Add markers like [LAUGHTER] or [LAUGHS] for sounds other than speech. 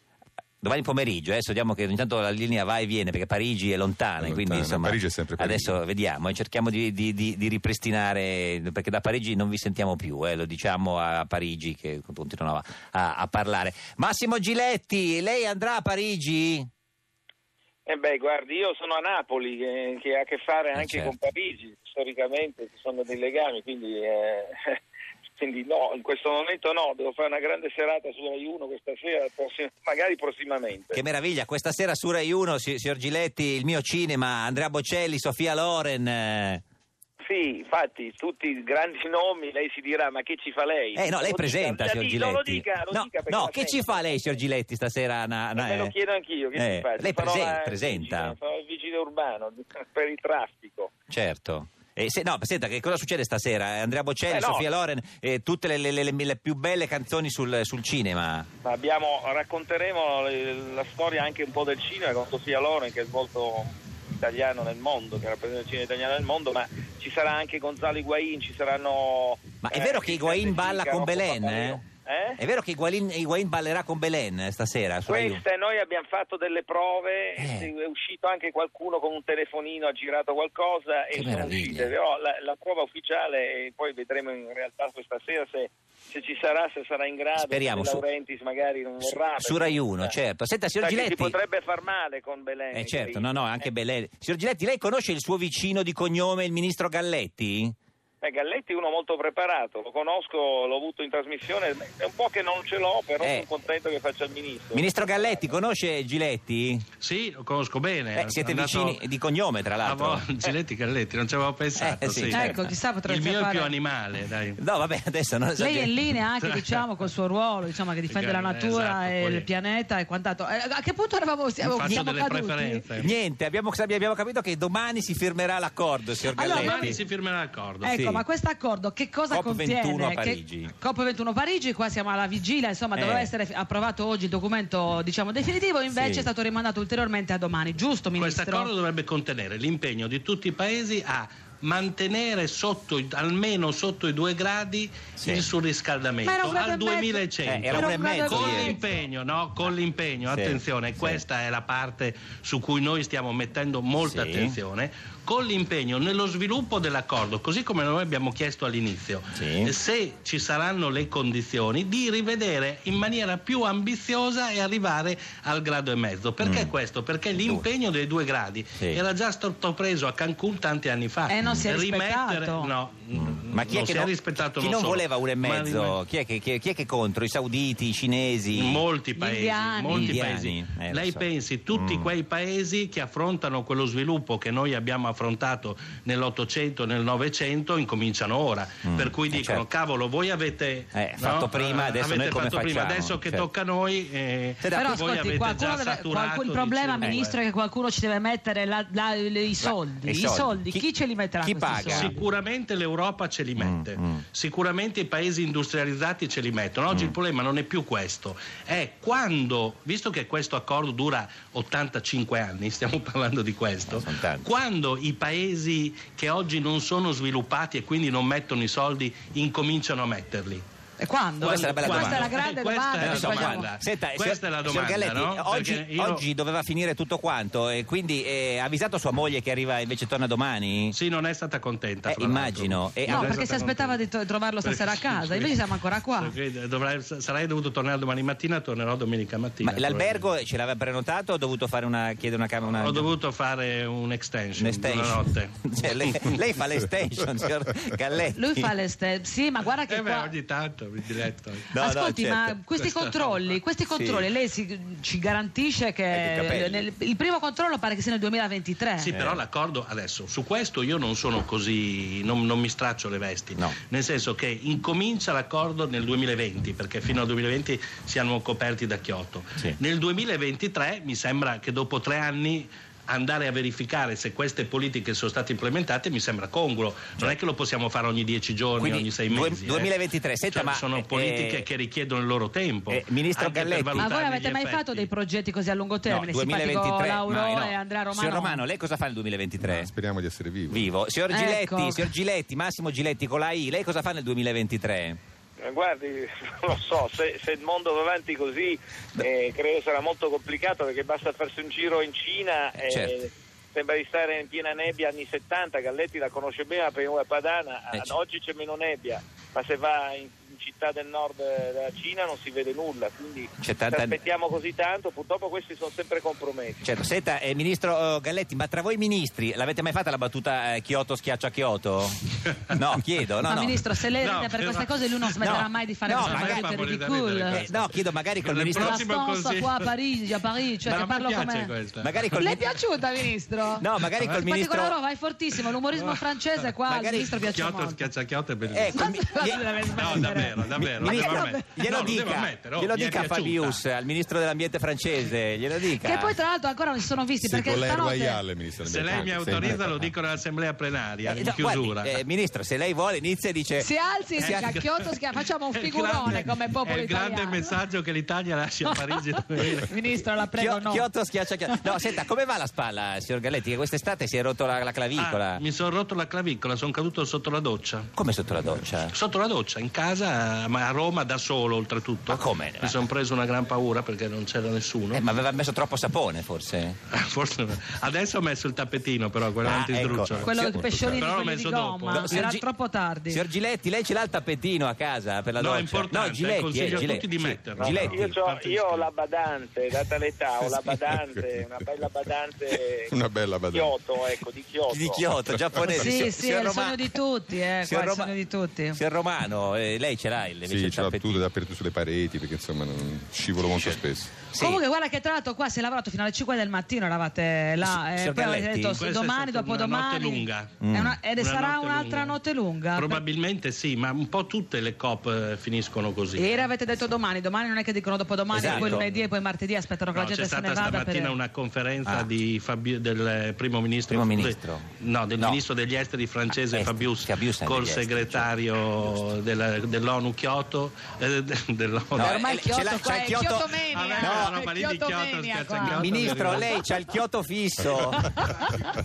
Domani pomeriggio, adesso vediamo che ogni tanto la linea va e viene perché Parigi è lontana, È quindi lontana, insomma Parigi è sempre Parigi. adesso vediamo e cerchiamo di, di- di- di ripristinare perché da Parigi non vi sentiamo più, eh, lo diciamo a Parigi che continuano a, a- a parlare. Massimo Giletti, lei andrà a Parigi? Eh beh, guardi, io sono a Napoli, che, che ha a che fare Eh, anche certo. con Parigi, storicamente ci sono dei legami, quindi, eh, [LAUGHS] quindi no, in questo momento no, devo fare una grande serata su Rai 1 questa sera, prossim- magari prossimamente. Che meraviglia, questa sera su Rai 1, si- signor Giletti, il mio cinema, Andrea Bocelli, Sofia Loren. eh. Sì, infatti, tutti i grandi nomi, lei si dirà, ma che ci fa lei? Eh no, lei Lo presenta, dica, signor di- Giletti. Non lo dica, lo no, dica perché no, la che ci sento. fa lei, signor Giletti, stasera? Na- na- Eh, me lo eh. chiedo anch'io, che Eh, ci fa? Lei Farò presen- la- presenta, Farò il vigile urbano [LAUGHS] per il traffico. certo. E se, no, senta, che cosa succede stasera? Eh, Andrea Bocelli, Eh, no. Sofia Loren, eh, tutte le, le- le- le più belle canzoni sul, sul cinema. Ma abbiamo- racconteremo le- la storia anche un po' del cinema con Sofia Loren che è svolto italiano nel mondo, che rappresenta il cinema italiano nel mondo, ma ci sarà anche Gonzalo Higuain, ci saranno... Ma è vero che Higuain Vicente balla Fica, con Rocco Belen? Papaleo. eh? È Eh? vero che Higuain, Higuain ballerà con Belen eh, stasera? su Rai Uno? Questa e noi abbiamo fatto delle prove, Eh. è uscito anche qualcuno con un telefonino, ha girato qualcosa Che e sono meraviglia. uscite, però la, la prova ufficiale e poi vedremo in realtà questa sera se, se ci sarà, se sarà in grado, Speriamo, se su- De Laurentiis magari non su- vorrà. su perché- eh, Rai Uno, certo. Senta, signor Sai che Giletti- Si potrebbe far male con Belen. Eh certo, no, quindi- no, anche Eh, Belen. Signor Giletti, lei conosce il suo vicino di cognome, il ministro Galletti? Eh, Galletti è uno molto preparato, lo conosco, l'ho avuto in trasmissione, è un po' che non ce l'ho, però Eh. sono contento che faccia il ministro. Ministro Galletti, conosce Giletti? Sì, lo conosco bene. Eh, siete Andato vicini di cognome, tra a l'altro. Vol- Giletti Galletti, non ci avevo pensato. Eh, sì, sì. certo. Ecco, chissà potrà Il mio è fare... più animale, dai. No, vabbè, adesso non Lei è in esageriamo. linea anche diciamo col suo ruolo, diciamo che difende la Esatto, natura e poi- il pianeta e quant'altro. Eh, a che punto eravamo siamo, Faccio siamo delle caduti? preferenze. Niente, abbiamo, abbiamo capito che domani si firmerà l'accordo, signor Allora, Galletti. Domani si firmerà l'accordo. Ecco, Sì. ma questo accordo che cosa COP21 contiene? a Che- Parigi. COP21 Parigi, qua siamo alla vigilia, insomma, Eh. doveva essere fi- approvato oggi il documento, diciamo, definitivo, invece Sì. è stato rimandato ulteriormente a domani, giusto, Questo ministro? accordo dovrebbe contenere l'impegno di tutti i paesi a mantenere sotto, i- almeno sotto i 2 gradi Sì. il surriscaldamento Ma era un grado al e mezzo. 2100. Eh, era un Era un e mezzo grado con e ieri. mezzo. l'impegno, no? Con l'impegno, Sì, attenzione, sì. questa è la parte su cui noi stiamo mettendo molta Sì. attenzione, con l'impegno nello sviluppo dell'accordo, così come noi abbiamo chiesto all'inizio, Sì. eh, se ci saranno le condizioni di rivedere in maniera più ambiziosa e arrivare al grado e mezzo. Perché Mm. questo? Perché l'impegno dei due gradi Sì. era già stato preso a Cancun tanti anni fa. E Eh, non si è Rimettere- rispettato. No, Mm. Ma chi è non che si è non, rispettato chi non solo, voleva un e ma rimet- mezzo? Chi è, che, chi è- chi è che contro? I sauditi, i cinesi? Molti Gli paesi, indiani. molti Indiani, paesi. eh, lo Lei so. pensi tutti Mm. quei paesi che affrontano quello sviluppo che noi abbiamo affrontato nell'Ottocento, nel Novecento, incominciano ora. Mm, Per cui eh, dicono: certo. cavolo, voi avete Eh, fatto prima, adesso avete noi come fatto prima, facciamo?" adesso che Certo. tocca a noi, eh, Senta, Però voi ascolti, avete qualcuno già deve- saturato. qualcuno- il problema, dice, ministro, è che qualcuno ci deve mettere la- la- le- i soldi. i I soldi. soldi, Chi- chi, ce li metterà? chi questi paga? soldi? Sicuramente l'Europa ce li mette, Mm, mm. sicuramente i paesi industrializzati ce li mettono. Mm. Oggi il problema non è più questo, è quando, visto che questo accordo dura 85 anni, [LAUGHS] stiamo parlando di Eh, questo, sono tanti. quando i paesi che oggi non sono sviluppati e quindi non mettono i soldi incominciano a metterli. E quando? Questa è la bella Questa è la domanda. grande domanda. Eh, questa è che la Adesso, facciamo. domanda. guarda, Senta, Questa signor- è la signor domanda, Galletti, no? oggi, Perché io- oggi doveva finire tutto quanto, e quindi eh, ha avvisato sua moglie che arriva invece torna domani? Sì, non è stata contenta. Eh, fra l'altro. immagino. E No, adesso perché si aspettava di to- trovarlo [LAUGHS] stasera a casa, invece siamo ancora qua. Perché dovrai- sarei dovuto tornare domani mattina, tornerò domenica mattina. Ma l'albergo ce l'aveva prenotato o ho dovuto fare una, chiedere una camera? Una... Ho dovuto fare un extension, un'extension? una [LAUGHS] notte. [LAUGHS] Cioè, lei, lei fa l'extension, signor Galletti. Lui fa le step, sì, ma guarda che Eh beh, qua... ogni tanto mi diletto. No, no, Ascolti, certo. ma questi Questo- controlli, questi Sì. controlli lei si- ci garantisce Eh, che che capelli. nel- il primo controllo pare che sia nel 2023. Eh. Sì, però l'accordo adesso, su questo io non sono così, non, non mi straccio le vesti, No. nel senso che incomincia l'accordo nel 2020, perché fino al 2020 siamo coperti da Kyoto. Sì. Nel 2023 mi sembra che dopo tre anni andare a verificare se queste politiche sono state implementate mi sembra congruo. Non è che lo possiamo fare ogni dieci giorni, Cioè. Quindi, ogni sei due- mesi. eh. 2023, senta, Cioè, ma, eh, sono politiche che richiedono il loro tempo. eh, ministro anche per Galletti. Ma Ma voi valutarne avete gli mai effetti. fatto dei progetti così a lungo termine? no, 2023 Simpatico Lauro no, no. e Andrea Romano. Signor Romano, lei cosa fa nel 2023? Ah, Speriamo di essere vivo. Vivo. Signor Ecco. Giletti, signor Giletti, Massimo Giletti con la I, lei cosa fa nel 2023? Eh, Guardi, [LAUGHS] non lo so, se, se il mondo va avanti così eh, credo sarà molto complicato perché basta farsi un giro in Cina Eh, e certo. sembra di stare in piena nebbia anni 70, Galletti la conosce bene la pianura padana, Eh, Ad certo. oggi c'è meno nebbia, ma se va in, in città del nord eh, della Cina non si vede nulla, quindi C'è tanta- se aspettiamo così tanto, purtroppo questi sono sempre compromessi. Certo, senta, eh, ministro eh, Galletti, ma tra voi ministri l'avete mai fatta la battuta eh, Chioto schiaccia [LAUGHS] Chioto? No, chiedo, no, Ma no. ministro, se lei No, ride per però- queste cose lui non smetterà No, mai di Cioè, fare no, queste magari- battute Ma volete vedere ridicole. Eh, no, chiedo magari col Per il ministro... La prossimo sponsa consiglio. qua a Parigi, a Parigi, cioè che Ma non mi parlo piace come... questa. Magari col Le è piaciuta, ministro? No, magari col In ministro... particolare vai fortissimo, l'umorismo francese qua al Magari- ministro piace Chiotto molto. schiaccia Chiotto è bellissimo. Eh, col mi- Ma se la glie- deve No, smettere. davvero, davvero. Mi- lo devo glielo- ammettere. glielo No, lo devo dica, ammettere, oh, glielo mi è dica a piaciuta. Fabius, al ministro dell'ambiente francese, glielo dica. Che poi tra l'altro ancora non si sono visti Sì, perché con la stanotte... Royale, ministro. Se lei mi Sempre. autorizza lo dico nell'assemblea plenaria, Eh, in no, chiusura. guardi, eh, ministro, se lei vuole inizia e dice... Si alzi e si Eh, cacchiotto, facciamo un È il figurone grande- come popolo È il italiano. grande messaggio che l'Italia lascia [LAUGHS] a Parigi. nel Ministro, la prego, Chio- no. Chioto schiaccia Chioto. No, senta, come va la spalla, signor Galletti? Che quest'estate si è rotto la, la clavicola. Ah, mi sono rotto la clavicola, sono caduto sotto la doccia. Come sotto la doccia? Sotto la doccia, in casa, ma a Roma da solo oltretutto. Ma come? Mi sono preso una gran paura perché non c'era nessuno. Eh, ma aveva messo troppo sapone, forse? [LAUGHS] Forse no. Adesso ho messo il tappetino però, quello Ah, antidruccio. ecco. Quello Sì, del pesciolini Però l'ho quelli di messo dopo. gomma, No, signor era Gi- troppo tardi. Signor Giletti, lei ce l'ha il tappetino a casa per la No, doccia? è importante, consiglio a tutti di sì, metterlo. Giletti. io, c'ho- parte di io ho scrivere. la badante, data l'età, [LAUGHS] ho la Sì, badante, ecco. una bella badante Una bella badante. Kyoto, ecco, di Kyoto. Di Chioto, giapponese. Sì, Signor- sì, signor è il Roma- sogno di tutti, eh, signor qua è il Roma- sogno di tutti. Signor Romano, eh, lei ce l'ha il, invece Sì, il ce l'ha tappetino. tutto dappertutto sulle pareti perché insomma non scivolo molto spesso. Sì. Comunque guarda che tra l'altro qua si è lavorato fino alle 5 del mattino, eravate là, Sì, eh, signor poi avete Galletti, detto Questa è domani, stata dopodomani. Una notte lunga. Mm. È una- ed Una sarà notte un'altra lunga. notte lunga. Probabilmente sì, ma un po' tutte le COP eh, finiscono così. Ieri avete detto domani, domani non è che dicono dopodomani, Esatto. poi lunedì e poi martedì aspettano che No, la gente c'è se stata ne vada. stamattina Per... una conferenza Ah. di Fabio- del eh, primo ministro, Primo ministro. de- no, del No. ministro degli esteri francese Ah, esteri. Fabius, Fabius è col degli esteri, cioè, segretario della- dell'ONU Kyoto eh, de- dell'ONU. No, Ormai Eh, Kyoto ce l'ha- qua c'è è Kyoto- Kyotomania, Vabbè, è la roba lì di Kyoto Kyotomania scherza, qua. Kyoto. Ministro, lei c'ha il chioto fisso.